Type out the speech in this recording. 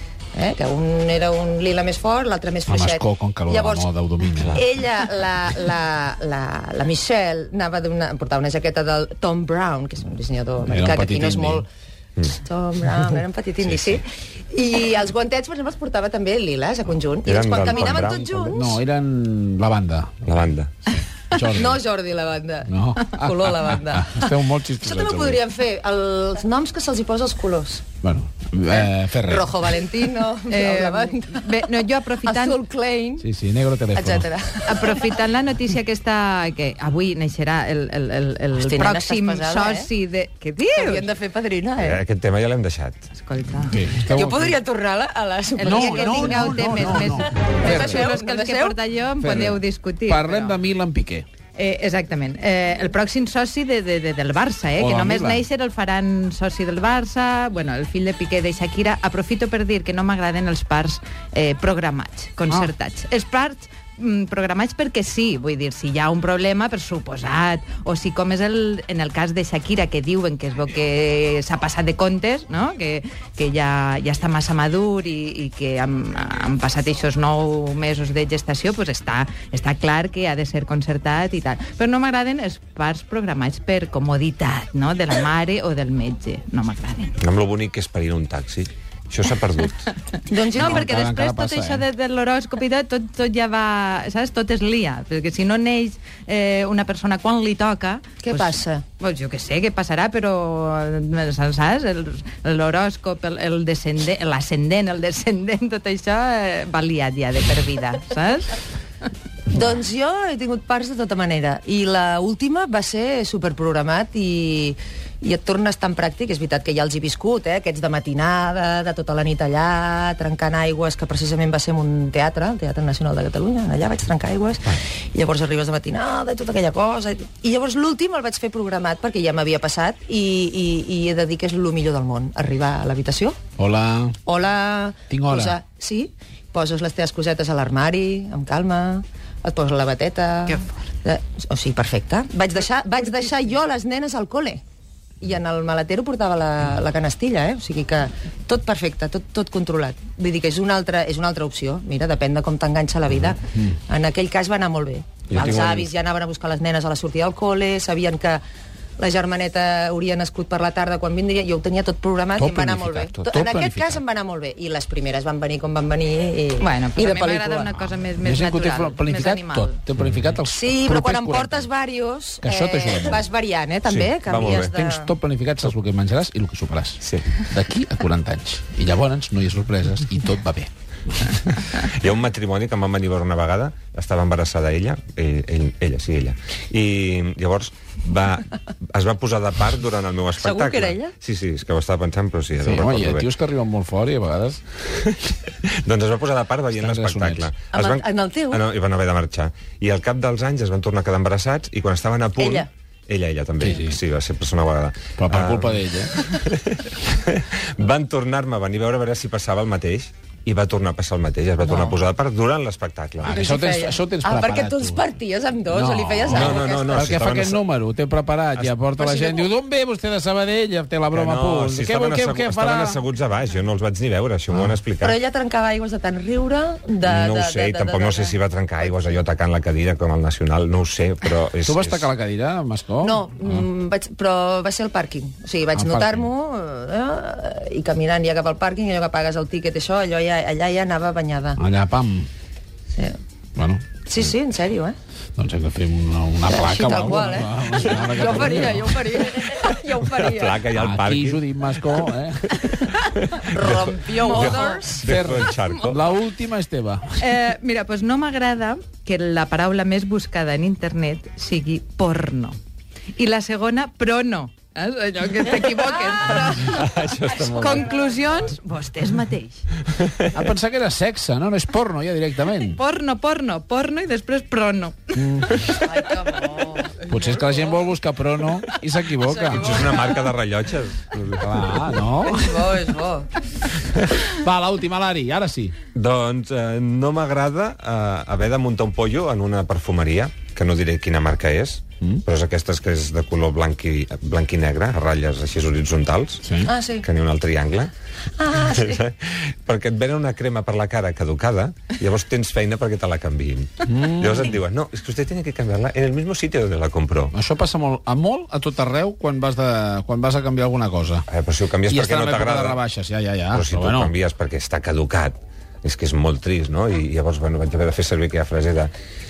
Eh, que un era un lila més fort, l'altre més Home, fluixet. escó, com que lo de la Llavors, moda ho domina. Ella, la, la, la, la Michelle, anava d'una... portava una jaqueta del Tom Brown, que és un Era dissenyador un americà, que petit aquí no és indi. Mm. molt... Tom Brown, era un petit indi, sí, sí. I els guantets, per exemple, els portava també liles a conjunt. I Eren llavors, quan del Tom caminaven Brown, tots junts... No, eren la banda. Lavanda. Jordi. No Jordi Lavanda. No. Color Lavanda. Esteu molt Això xistosets, també ho avui. podríem fer, els noms que se'ls hi posa als colors. Bueno, eh, Ferrer. Rojo Valentino, eh, Lavanda, bé, no, jo aprofitant... Azul Klein, Sí, sí, negro teléfono. etc. Aprofitant la notícia aquesta, que avui naixerà el, el, el, el Hosti, nena, pròxim estàs pesada, eh? soci de... Què Havien dius? de fer padrina, Eh, eh? Aquest tema ja l'hem deixat. Escolta... Sí, esteu- Jo podria tornar a la, a la El super... no, dia que no, tingueu no, temes no, no, més, no. més Ferrer. xulos que No els que deixeu? porta jo em Ferrer. podeu discutir. Parlem però- de Milan Piqué. Eh, exactament. Eh, el pròxim soci de, de, de, del Barça, eh, O que del només Milan. néixer el faran soci del Barça, bueno, el fill de Piqué de Shakira. Aprofito per dir que no m'agraden els parts eh, programats, concertats. Els parts mm, programats perquè sí, vull dir, si hi ha un problema, per suposat, o si com és el, en el cas de Shakira, que diuen que es veu que s'ha passat de comptes, no? que, que ja, ja està massa madur i, i que han, han passat aquests nou mesos de gestació, doncs està, està clar que ha de ser concertat i tal. Però no m'agraden els parts programats per comoditat, no? de la mare o del metge. No m'agraden. Amb lo bonic que és parir un taxi. Això s'ha perdut. No, Doncs jo perquè encara- després encara tot passa, eh? això de, de l'horòscop i tot, tot, tot ja va... Saps? Tot es lia. Perquè si no neix eh, una persona quan li toca... Què passa? Pues, jo què sé, què passarà, però... eh, Saps? saps? El- L'horòscop, el- el descendent- l'ascendent, el, descendent, tot això eh, va liat ja de per vida, saps? Doncs jo he tingut parts de tota manera. I la última va ser superprogramat i, i et tornes tan pràctic. És veritat que ja els he viscut, eh? Aquests de matinada, de tota la nit allà, trencant aigües, que precisament va ser en un teatre, el Teatre Nacional de Catalunya, allà vaig trencar aigües. I llavors arribes de matinada i tota aquella cosa. I llavors l'últim el vaig fer programat perquè ja m'havia passat i, i, i he de dir que és el millor del món. Arribar a l'habitació, Hola. Hola. Tinc hora. Posar... Sí, poses les teves cosetes a l'armari, amb calma, et poses la bateta... Que fort. Eh, o sigui, perfecte. Vaig deixar, vaig deixar jo les nenes al col·le. I en el maletero portava la, la canastilla, eh? O sigui que tot perfecte, tot, tot controlat. Vull dir que és una altra, és una altra opció. Mira, depèn de com t'enganxa la vida. Mm-hmm. En aquell cas va anar molt bé. Jo Els tinc un- avis ja anaven a buscar les nenes a la sortida del col·le, sabien que la germaneta hauria nascut per la tarda quan vindria, jo ho tenia tot programat Tot i em va anar molt bé. planificat, tot- tot en aquest planificat. cas em va anar molt bé. I les primeres van venir com van venir i, Bueno, i però a de mi pel·lícula. m'agrada una cosa més, Jo més sé que ho té natural, més planificat animal. tot. Té planificat els Sí, però quan en propers portes 40. varios, Que això t'ajuda molt. vas variant, eh, també. Sí, va molt canvies bé. de... Tens tot planificat, saps el que menjaràs i el que soparàs. Sí. D'aquí a 40 anys. I llavors no hi ha sorpreses i tot va bé. Hi ha un matrimoni que em van venir a veure una vegada, estava embarassada ella, ell, ell, ella, sí, ella, i llavors va, es va posar de part durant el meu espectacle. que era ella? Sí, sí, és que ho estava pensant, però sí, ara Sí, ho home, hi recordo ha bé. tios que arriben molt fort i a vegades... Doncs es va posar de part veient Estan l'espectacle. grassonets. Amb el- en el teu? Ah, no, I van haver de marxar. I al cap dels anys es van tornar a quedar embarassats i quan estaven a punt... Ella. Ella, ella també. Sí, Sí, sí. sí. sí va ser persona vegada. Però per Ah, culpa d'ell, eh? van tornar-me a venir a veure a veure si passava el mateix i va tornar a passar el mateix. Es va tornar a posar de part durant l'espectacle. Ah, Però això ho si tens- feia- això ho tens ah, perquè preparat, tu els tu. parties amb dos, No. o li feies No, alguna no, no, cosa. No, no, Perquè si fa estaven aquest asse- número, ho té preparat, ja porta la si gent, no- diu, d'on ve vostè de Sabadell? Ja té la broma, Que no, pur. si Què, estaven, què, assegu- què estaven farà? Ah. asseguts a baix, jo no els vaig ni veure, això m'ho han explicat. Però ella trencava aigües de tant riure... De, no de, ho sé, de, i de, tampoc de, no de, sé si va trencar aigües allò tacant la cadira com el Nacional, no ho sé, però... És, Tu vas és- tacar la cadira, Mascó? No, mm, vaig, però va ser el pàrquing. O sigui, vaig Ah. Al notar-m'ho eh, i caminant ja cap al pàrquing, allò que pagues el tíquet, això, allò ja, allà ja anava banyada. Allà, pam. Sí. Bueno, Sí, sí, en sèrio, eh? doncs hem de fer una, una placa. Així, tal o qual, alguna cosa, eh? una senyora que Jo ho torni, faria, no? jo ho faria. Jo ho La faria. placa i el pàrquing. Aquí, Judit Mascó, eh? Rompió motors. Dentro del charco. La última és teva. Eh, mira, doncs no m'agrada que la paraula més buscada en internet sigui porno. I la segona, prono. Eh? Allò que t'equivoques. Ah, Això està però... molt bé. Conclusions, vostès mateix. A pensar Ah, que era sexe, no? No és porno, ja, directament. Porno, porno, porno i després prono. Ai, que bo. Potser és que la gent vol buscar prono i s'equivoca. Això és una marca de rellotges. Clar, no? És bo, és bo. Va, l'última, Lari, ara sí. Doncs eh, no m'agrada eh, haver de muntar un pollo en una perfumeria, que no diré quina marca és, mm. però és aquestes que és de color blanc i, blanc i negre, a ratlles així horitzontals, Sí. Ah, sí. que n'hi ha un al triangle. Ah, sí. perquè et venen una crema per la cara caducada, i llavors tens feina perquè te la canviïn. Mm. Llavors et diuen, no, és que usted tiene que cambiarla en el mismo sitio donde la compró. Això passa molt, a molt a tot arreu quan vas, de, quan vas a canviar alguna cosa. Eh, però si ho canvies I perquè estan no en època de t'agrada... rebaixes, ja, ja, ja. Ah, però si tu bueno. canvies perquè està caducat, és que és molt trist, no? I llavors, bueno, vaig haver de fer servir aquella frase de...